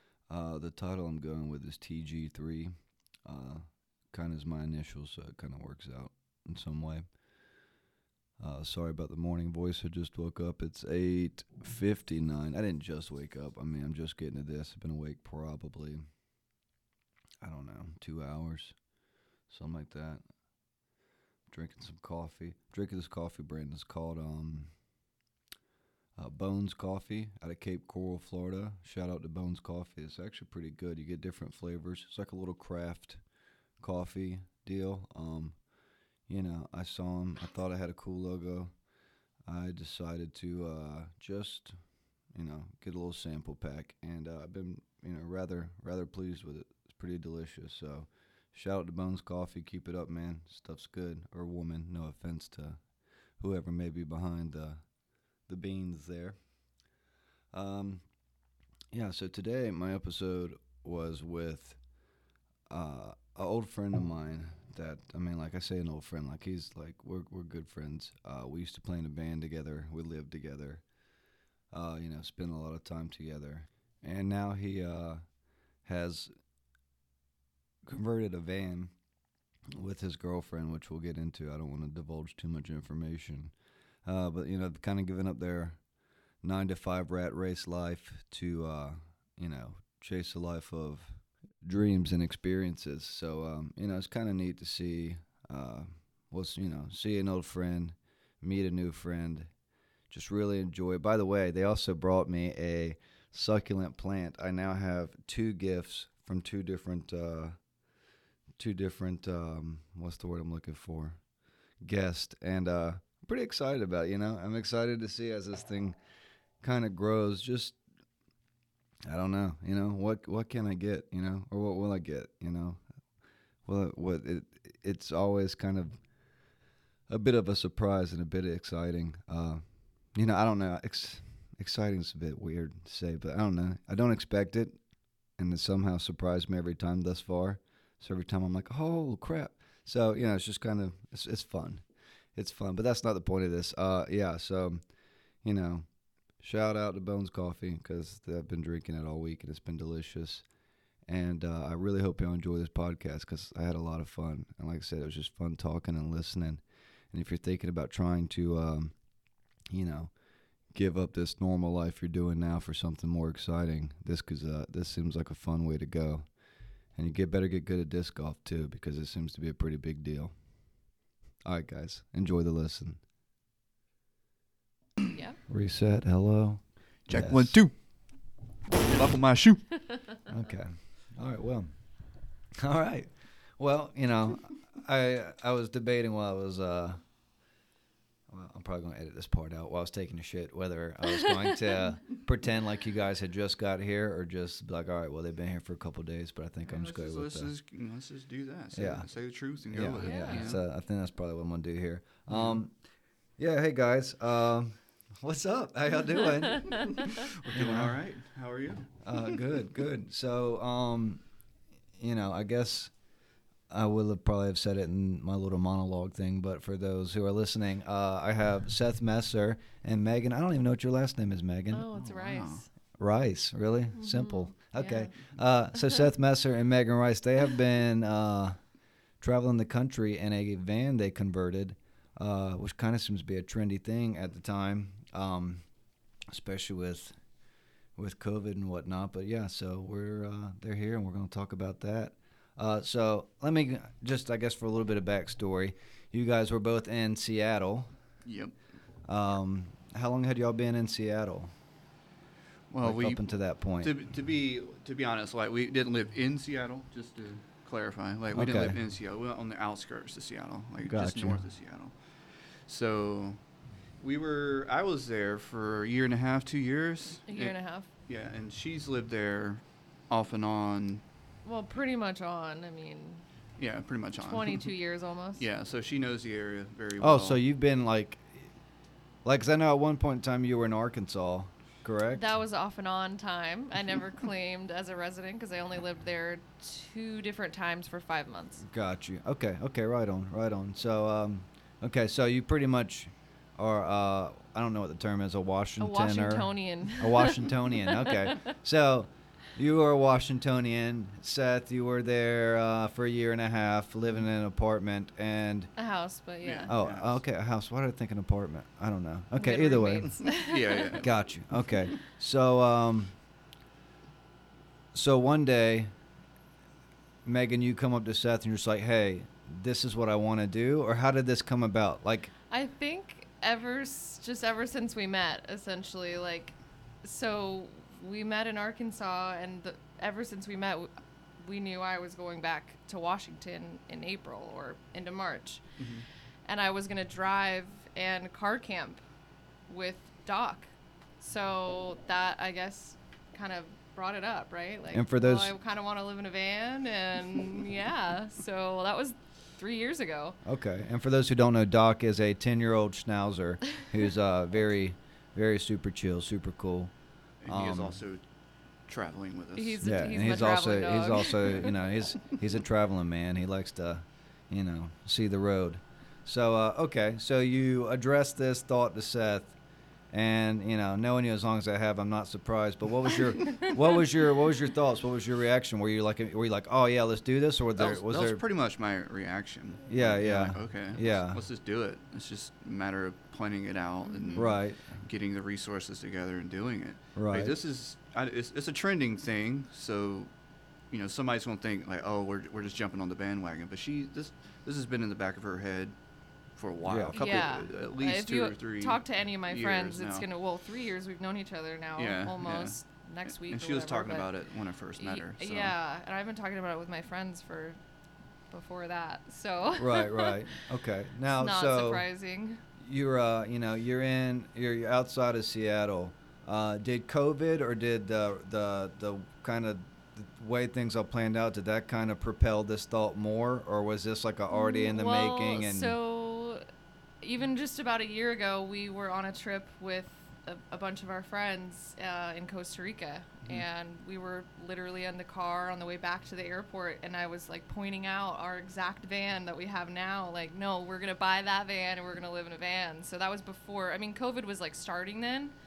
Uh, the title I'm going with is TG3. Uh, kind of is my initial, so it kind of works out in some way. Uh, sorry about the morning voice. I just woke up. It's eight fifty nine. I didn't just wake up. I mean, I'm just getting to this. I've been awake probably, I don't know, two hours, something like that. Drinking some coffee. Drinking this coffee brand is called um, uh, Bones Coffee out of Cape Coral, Florida. Shout out to Bones Coffee. It's actually pretty good. You get different flavors. It's like a little craft coffee deal. Um, you know, I saw them. I thought I had a cool logo. I decided to uh, just, you know, get a little sample pack, and uh, I've been, you know, rather rather pleased with it. It's pretty delicious. So, shout out to Bones Coffee. Keep it up, man. Stuff's good. Or woman. No offense to whoever may be behind the the beans there. Um, yeah. So today my episode was with uh, an old friend of mine that I mean, like I say, an old friend. Like he's like we're we're good friends. Uh, we used to play in a band together. We lived together. Uh, you know, spent a lot of time together. And now he uh, has converted a van with his girlfriend, which we'll get into. I don't want to divulge too much information, uh, but you know, they've kind of given up their nine to five rat race life to uh, you know chase a life of dreams and experiences. So um, you know, it's kind of neat to see uh, what's you know see an old friend, meet a new friend, just really enjoy. By the way, they also brought me a succulent plant. I now have two gifts from two different uh, two different um, what's the word I'm looking for guests, and uh, I'm pretty excited about. It, you know, I'm excited to see as this thing kind of grows. Just I don't know. You know what? What can I get? You know, or what will I get? You know, well, what it it's always kind of a bit of a surprise and a bit exciting. Uh, you know, I don't know. Ex- exciting's a bit weird to say, but I don't know. I don't expect it, and it somehow surprised me every time thus far. So every time I'm like, oh crap. So you know, it's just kind of it's it's fun. It's fun, but that's not the point of this. Uh, yeah. So, you know, Shout out to Bones Coffee because I've been drinking it all week and it's been delicious. And uh, I really hope y'all enjoy this podcast because I had a lot of fun. And like I said, it was just fun talking and listening. And if you're thinking about trying to, um, you know, give up this normal life you're doing now for something more exciting, this cause, uh, this seems like a fun way to go. And you get better get good at disc golf too because it seems to be a pretty big deal. All right, guys, enjoy the listen. Yeah. Reset. Hello. Check Yes. one, two. Buckle my shoe. Okay. All right. Well. All right. Well, you know, I I was debating while I was uh. Well, I'm probably going to edit this part out while I was taking a shit. Whether I was going to pretend like you guys had just got here, or just be like, all right, well, they've been here for a couple days, but I think I'm let's, just going just, with let's, the just, let's just do that. Say, Yeah. say the truth and go yeah, with it. yeah. you know? So I think that's probably what I'm gonna do here. Um, yeah. Hey guys, um, what's up? How y'all doing? We're doing all right. How are you? uh, good, good. So, um, you know, I guess I would have probably have said it in my little monologue thing, but for those who are listening, uh, I have Seth Messer and Megan. I don't even know what your last name is, Megan. Oh, it's Oh, rice. wow. Rice, really simple. Okay, uh, so Seth Messer and Megan Rice, they have been uh, traveling the country in a van they converted, uh, which kind of seems to be a trendy thing at the time, um, especially with with COVID and whatnot. But yeah, so we're uh, they're here and we're going to talk about that. Uh, so let me just, I guess, for a little bit of backstory, you guys were both in Seattle. Yep. Um, how long had y'all been in Seattle? Well, like, we up until that point. to, to be to be honest, like we didn't live in Seattle. Just to clarify, like we didn't Okay. live in Seattle. We were on the outskirts of Seattle, like Gotcha. just north of Seattle. So we were. I was there for a year and a half, two years. A year and a half. Yeah, and she's lived there, off and on. Well, pretty much on. I mean, Yeah, pretty much on. 22 years almost. Yeah, so she knows the area very well. Oh, so you've been like, like, 'cause I know at one point in time you were in Arkansas, correct? That was off and on time. I never claimed as a resident because I only lived there two different times for five months. Got you. Okay, okay, right on, right on. So, um, okay, so you pretty much or uh, I don't know what the term is, a A Washingtoner. Washingtonian. A Washingtonian. Okay. So you were a Washingtonian. Seth, you were there uh, for a year and a half living in an apartment. And, a house, but yeah. Yeah. oh, House. okay, a house. Why did I think an apartment? I don't know. We Okay, had either roommates. way. yeah, yeah. Got you. Okay. So, um, so one day, Megan, you come up to Seth and you're just like, hey, this is what I want to do? Or how did this come about? Like, I think ever s- just ever since we met, essentially, like, so we met in Arkansas, and the, ever since we met, w- we knew I was going back to Washington in April or into March, Mm-hmm. and I was gonna drive and car camp with Doc, so that I guess kind of brought it up, right? Like, And for well, those- I kind of want to live in a van, and yeah, so that was three years ago. Okay. And for those who don't know, Doc is a 10 year old schnauzer who's uh, very, very super chill, super cool. And he is Um, also traveling with us. He's- yeah. my and he's also, traveling he's dog. also, you know, he's, he's a traveling man. He likes to, you know, see the road. So, uh, okay. So you address this thought to Seth. And you know, knowing you as long as I have, I'm not surprised. But what was your, what was your, what was your thoughts? What was your reaction? Were you like, were you like, oh yeah, let's do this, or was that there, was, was that was there, pretty much my reaction. Yeah, Like, yeah. like, okay. let's- Yeah. Let's, just do it. It's just a matter of planning it out and right? getting the resources together and doing it. Like, Right. this is I, it's, it's a trending thing, so you know somebody's gonna think like, oh, we're, we're just jumping on the bandwagon. But she this this has been in the back of her head for a while. Yeah. A couple, at least if two you or three. Talk to any of my years friends. It's now. gonna well, three years we've known each other now, Yeah, yeah. almost next week. And or she was whatever, talking but about it when I first met y- her. So. Yeah, and I've been talking about it with my friends for before that, so Right, right. Okay. Now, it's not so surprising. you're uh, you know you're in you're, you're outside of Seattle. Uh, did COVID or did the the the kind of the way things all planned out did that kind of propel this thought more or was this like a already in the well, making and so even just about a year ago, we were on a trip with a, a bunch of our friends uh, in Costa Rica, Mm-hmm. and we were literally in the car on the way back to the airport, and I was like pointing out our exact van that we have now. Like, no, we're gonna buy that van, and we're gonna live in a van. So that was before. I mean, COVID was like starting then